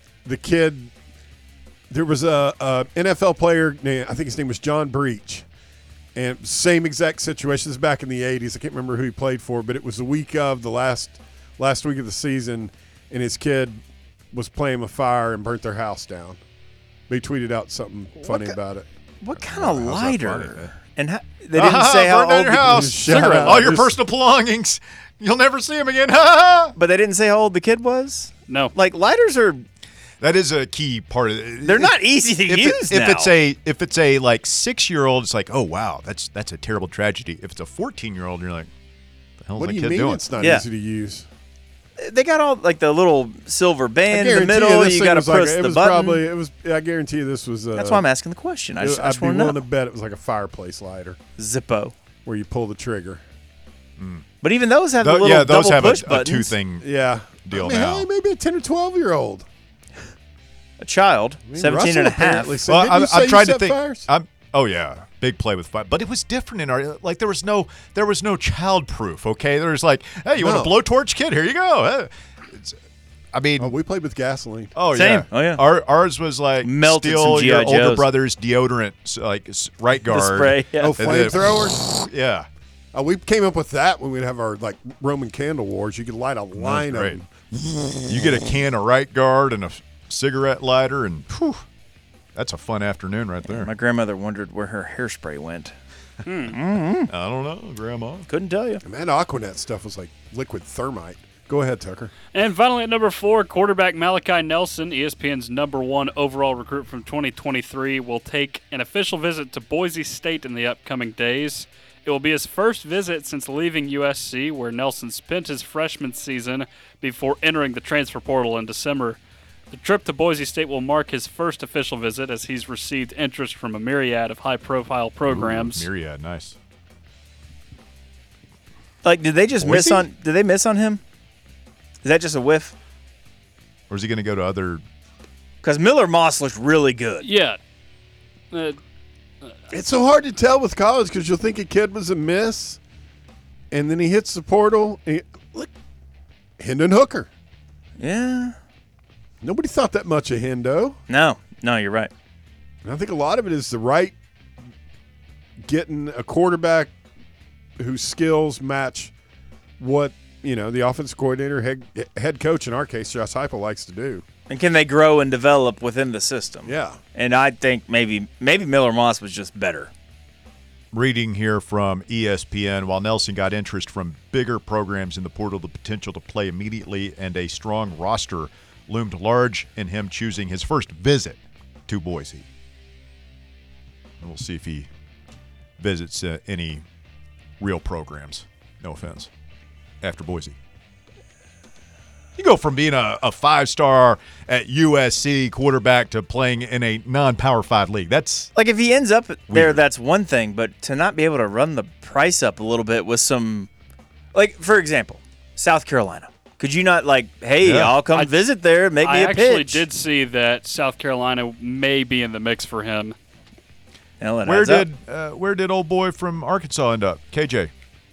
the kid. There was a, a NFL player. na- I think his name was John Breach, and same exact situation. This is back in the '80s. I can't remember who he played for, but it was the week of the last last week of the season, and his kid was playing with fire and burnt their house down. They tweeted out something funny ki- about it. What kind of that funny, lighter? man? And how, they didn't Ah, say how burn down old. your the- house. Shut Cigarette. up. All your Just- personal belongings. You'll never see them again. Ha, ha, ha. But they didn't say how old the kid was. No. Like lighters are, that is a key part of it. they're not easy to If, it- use. if now. it's a if it's a like six year old, it's like oh wow that's that's a terrible tragedy. If it's a fourteen year old, you're like, the hell's What that do you kid mean doing? it's not Yeah. easy to use? they got all like the little silver I band in the guarantee middle. this You thing got to was like- press it the was button. Probably, it was. I guarantee you this was. Uh, That's why I'm asking the question. I just, I I'd just be want willing to to know. bet it was like a fireplace lighter Zippo. where you pull the trigger. But even those have the, Tho- little yeah, those double have push a, a buttons. two thing. Yeah. Deal I mean, now. hey, maybe a 10 or 12 year old. A child, I mean, 17 Russell and a half. apparently said- didn't I'm, you say I'm you trying to set think. fires? I'm, oh yeah, big play with fire, but it was different in our like there was no there was no child proof. Okay, there was like, hey, you want a No. blowtorch, kid? Here you go. Eh, it's- I mean, Oh, we played with gasoline. Oh Same. yeah. Oh, yeah. Our, ours was like Melted steal some your G.I. older Joes. brother's deodorant, so, like s- right guard. spray, yeah. Oh, And then- flamethrowers. Yeah. Oh, we came up with that when we'd have our like Roman candle wars. You could light a line of great. them. You get a can of right guard and a f- cigarette lighter, and whew, that's a fun afternoon right there. My grandmother wondered where her hairspray went. I don't know, Grandma. Couldn't tell you. And that Aquanet stuff was like liquid thermite. Go ahead, Tucker. And finally, at number four, quarterback Malachi Nelson, E ESPN's number one overall recruit from 2023, will take an official visit to Boise State in the upcoming days. It will be his first visit since leaving USC, where Nelson spent his freshman season before entering the transfer portal in December. The trip to Boise State will mark his first official visit as he's received interest from a myriad of high profile programs. Myriad, nice. Like, did they just miss Boise? on? Did they miss on him? Is that just a whiff? Or is he going to go to other? Because Miller Moss looked really good. yeah. Uh, It's so hard to tell with college because you'll think a kid was a miss, and then he hits the portal. And he, look, Hendon Hooker. Yeah. Nobody thought that much of Hendo. No, no, you're right. And I think a lot of it is the right getting a quarterback whose skills match what you know the offense coordinator, head, head coach in our case, Josh Heupel likes to do. And can they grow and develop within the system? Yeah, And I think maybe maybe Miller Moss was just better. Reading here from E ESPN, while Nelson got interest from bigger programs in the portal, the potential to play immediately and a strong roster loomed large in him choosing his first visit to Boise. And we'll see if he visits uh, any real programs. No offense. After Boise. You go from being a, a five star at USC quarterback to playing in a non power five league. That's Like if he ends up there, Weird. that's one thing. But to not be able to run the price up a little bit with some, like for example, South Carolina. Could you not like, hey, Yeah. I'll come I- visit there, make I me a actually pitch. did see that South Carolina may be in the mix for him. Now that Where adds up. did uh, where did old boy from Arkansas end up? KJ.